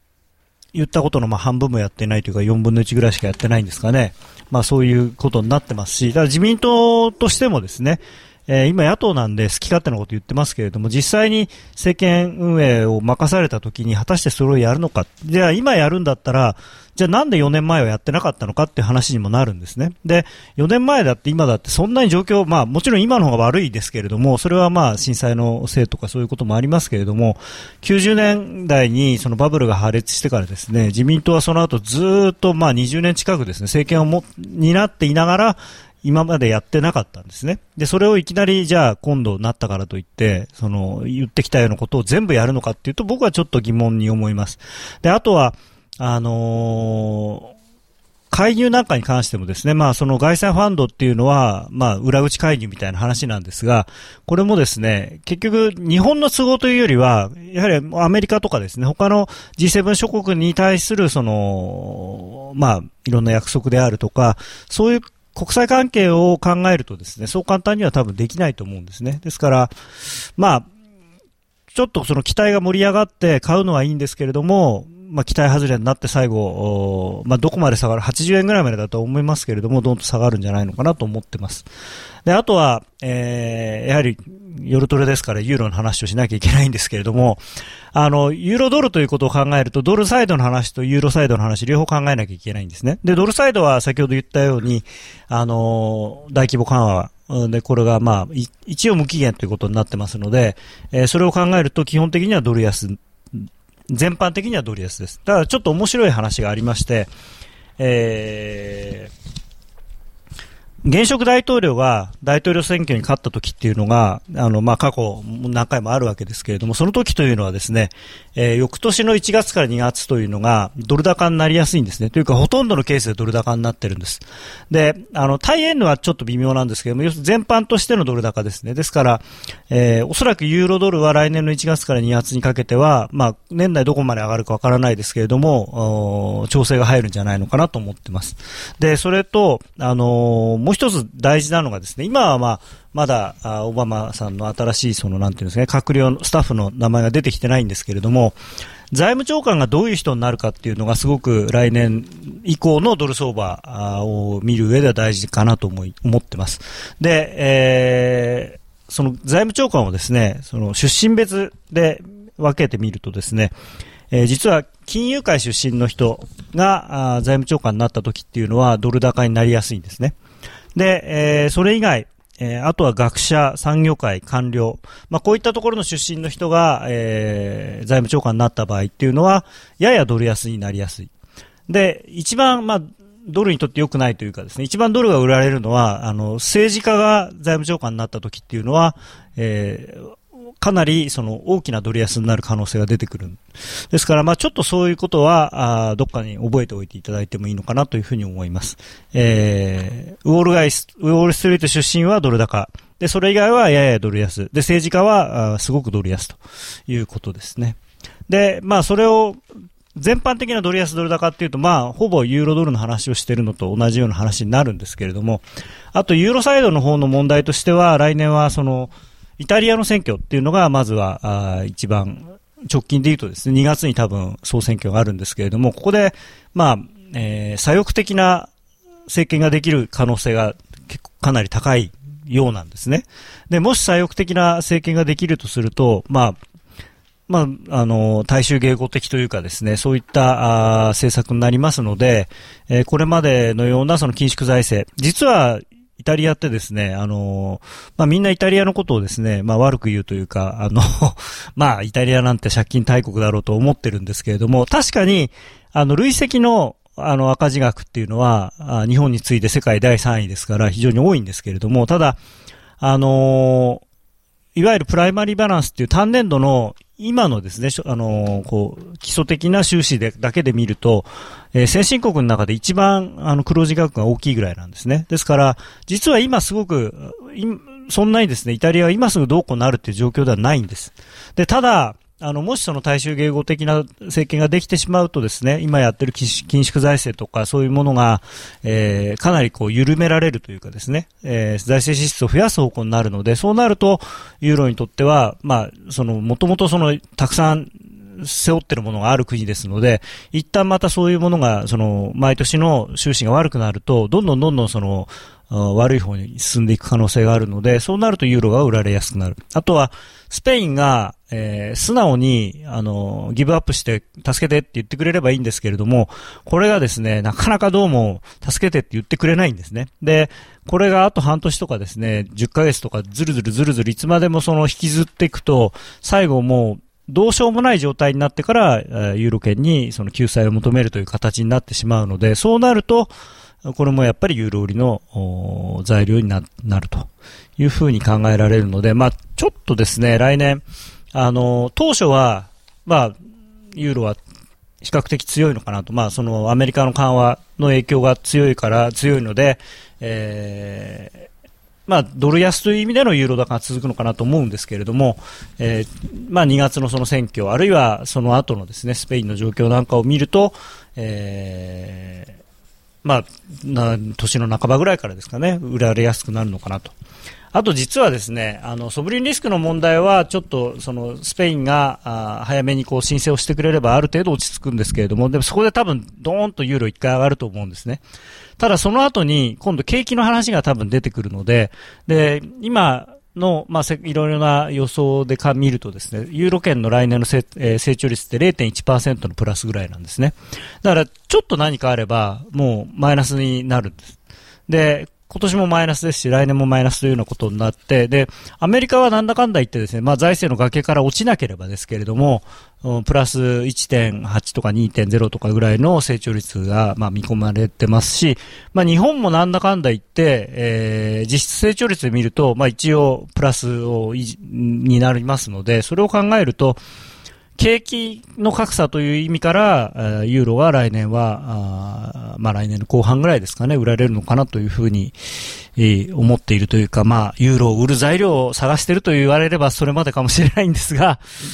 言ったことのまあ半分もやってないというか、4分の1ぐらいしかやってないんですかね、まあ、そういうことになってますし、ただ自民党としてもですね、えー今、野党なんで好き勝手なこと言ってますけれども、実際に政権運営を任されたときに、果たしてそれをやるのか、じゃあ今やるんだったら、じゃあなんで4年前はやってなかったのかっていう話にもなるんですね。で、4年前だって今だってそんなに状況、まあもちろん今の方が悪いですけれども、それはまあ震災のせいとかそういうこともありますけれども、90年代にそのバブルが破裂してからですね、自民党はその後ずーっとまあ20年近くですね、政権をも、担っていながら、今までやってなかったんですね。で、それをいきなり、じゃあ今度なったからといって、その、言ってきたようなことを全部やるのかっていうと、僕はちょっと疑問に思います。で、あとは、あのー介入なんかに関してもですね、まあその外債ファンドっていうのは、まあ裏口介入みたいな話なんですが、これもですね、結局日本の都合というよりは、やはりアメリカとかですね、他の G7 諸国に対するその、まあいろんな約束であるとか、そういう国際関係を考えるとですね、そう簡単には多分できないと思うんですね。ですから、まあ、ちょっとその期待が盛り上がって買うのはいいんですけれども、まあ、期待外れになって最後、おーまあ、どこまで下がる ?80 円ぐらいまでだと思いますけれども、どんと下がるんじゃないのかなと思ってます。で、あとは、えー、やはり、夜トレですからユーロの話をしなきゃいけないんですけれども、あの、ユーロドルということを考えると、ドルサイドの話とユーロサイドの話、両方考えなきゃいけないんですね。で、ドルサイドは先ほど言ったように、あの、大規模緩和うんで、これがまあ、い一応無期限ということになってますので、えーそれを考えると基本的にはドル安、全般的にはドル安です。ただちょっと面白い話がありまして、えー現職大統領が大統領選挙に勝った時っていうのが、あの、まあ、過去何回もあるわけですけれども、その時というのはですね、えー翌年の1月から2月というのがドル高になりやすいんですね。というか、ほとんどのケースでドル高になってるんです。で、あの、大円のはちょっと微妙なんですけども、要するに全般としてのドル高ですね。ですから、えーおそらくユーロドルは来年の1月から2月にかけては、まあ、年内どこまで上がるかわからないですけれども、おー調整が入るんじゃないのかなと思ってます。で、それと、あのーもう一つ大事なのがですね、今はまあ、まだ、あオバマさんの新しい、その、なんていうんですかね、閣僚の、スタッフの名前が出てきてないんですけれども、財務長官がどういう人になるかっていうのがすごく来年以降のドル相場あーを見る上では大事かなと思い思ってます。で、えーその財務長官をですね、その出身別で分けてみるとですね、えー実は金融界出身の人があー財務長官になった時っていうのはドル高になりやすいんですね。で、えーそれ以外、えーあとは学者、産業界、官僚、まあ、こういったところの出身の人が、えー財務長官になった場合っていうのは、ややドル安になりやすい。で、一番、まあ、ドルにとって良くないというかですね、一番ドルが売られるのは、あの、政治家が財務長官になった時っていうのは、えーかなりその大きなドル安になる可能性が出てくる。ですから、まあちょっとそういうことは、あーどっかに覚えておいていただいてもいいのかなというふうに思います。えー、ウォール街スウォールストリート出身はドル高。で、それ以外はややドル安。で、政治家は、あーすごくドル安ということですね。で、まあそれを、全般的なドル安ドル高っていうと、まあ、ほぼユーロドルの話をしているのと同じような話になるんですけれども、あと、ユーロサイドの方の問題としては、来年は、その、イタリアの選挙っていうのが、まずは、あー一番、直近で言うとですね、2月に多分、総選挙があるんですけれども、ここで、まあ、えー左翼的な政権ができる可能性が結構かなり高いようなんですね。で、もし左翼的な政権ができるとすると、まあ、まあ、あの、大衆迎合的というかですね、そういったあー政策になりますので、えーこれまでのようなその緊縮財政、実は、イタリアってですね、あのまあ、みんなイタリアのことをですね、まあ、悪く言うというか、あの、 まあ、イタリアなんて借金大国だろうと思ってるんですけれども、確かに、あの、累積の、あの、赤字額っていうのは、あ日本に次いで世界第3位ですから、非常に多いんですけれども、ただ、あのいわゆるプライマリーバランスっていう単年度の今のですね、しょあのーこう、基礎的な収支でだけで見ると、えー先進国の中で一番あの黒字額が大きいぐらいなんですね。ですから、実は今すごく、いそんなにですね、イタリアは今すぐどうこうなるっていう状況ではないんです。で、ただ、あの、もしその大衆迎合的な政権ができてしまうとですね、今やってる緊縮緊縮財政とかそういうものが、えーかなりこう緩められるというかですね、えー財政支出を増やす方向になるので、そうなると、ユーロにとっては、まあ、その、もともとその、たくさん、背負ってるものがある国ですので、一旦またそういうものが、その、毎年の収支が悪くなると、どんどんどんどんその、あ悪い方に進んでいく可能性があるので、そうなるとユーロが売られやすくなる。あとは、スペインが、えー素直に、あの、ギブアップして、助けてって言ってくれればいいんですけれども、これがですね、なかなかどうも、助けてって言ってくれないんですね。で、これがあと半年とかですね、10ヶ月とか、ずるずるずるずる、いつまでもその引きずっていくと、最後もう、どうしようもない状態になってから、えーユーロ圏にその救済を求めるという形になってしまうので、そうなると、これもやっぱりユーロ売りのおー材料にななるというふうに考えられるので、まあ、ちょっとですね、来年、あの、当初は、まあ、ユーロは比較的強いのかなと、まあ、そのアメリカの緩和の影響が強いから、強いので、えーまあ、ドル安という意味でのユーロ高が続くのかなと思うんですけれども、えーまあ、2月のその選挙、あるいはその後のですね、スペインの状況なんかを見ると、えーまあ、な年の半ばぐらいからですかね、売られやすくなるのかなと。あと実はですね、あの、ソブリンリスクの問題は、ちょっと、その、スペインが、あー早めにこう、申請をしてくれれば、ある程度落ち着くんですけれども、でもそこで多分、ドーンとユーロ一回上がると思うんですね。ただ、その後に、今度、景気の話が多分出てくるので、で、今、の、まあ、せいろいろな予想でか見るとですね、ユーロ圏の来年のせ、えー成長率って0.1%のプラスぐらいなんですね。だから、ちょっと何かあれば、もうマイナスになるんです。で、今年もマイナスですし、来年もマイナスというようなことになって、で、アメリカはなんだかんだ言ってですね、まあ財政の崖から落ちなければですけれども、うんプラス1.8とか2.0とかぐらいの成長率が、まあ、見込まれてますし、まあ、日本もなんだかんだ言って、えー実質成長率で見ると、まあ、一応プラスを維持になりますので、それを考えると、景気の格差という意味から、えーユーロは来年は、あーまあ来年の後半ぐらいですかね、売られるのかなというふうに、えー思っているというか、まあ、ユーロを売る材料を探してると言われればそれまでかもしれないんですが、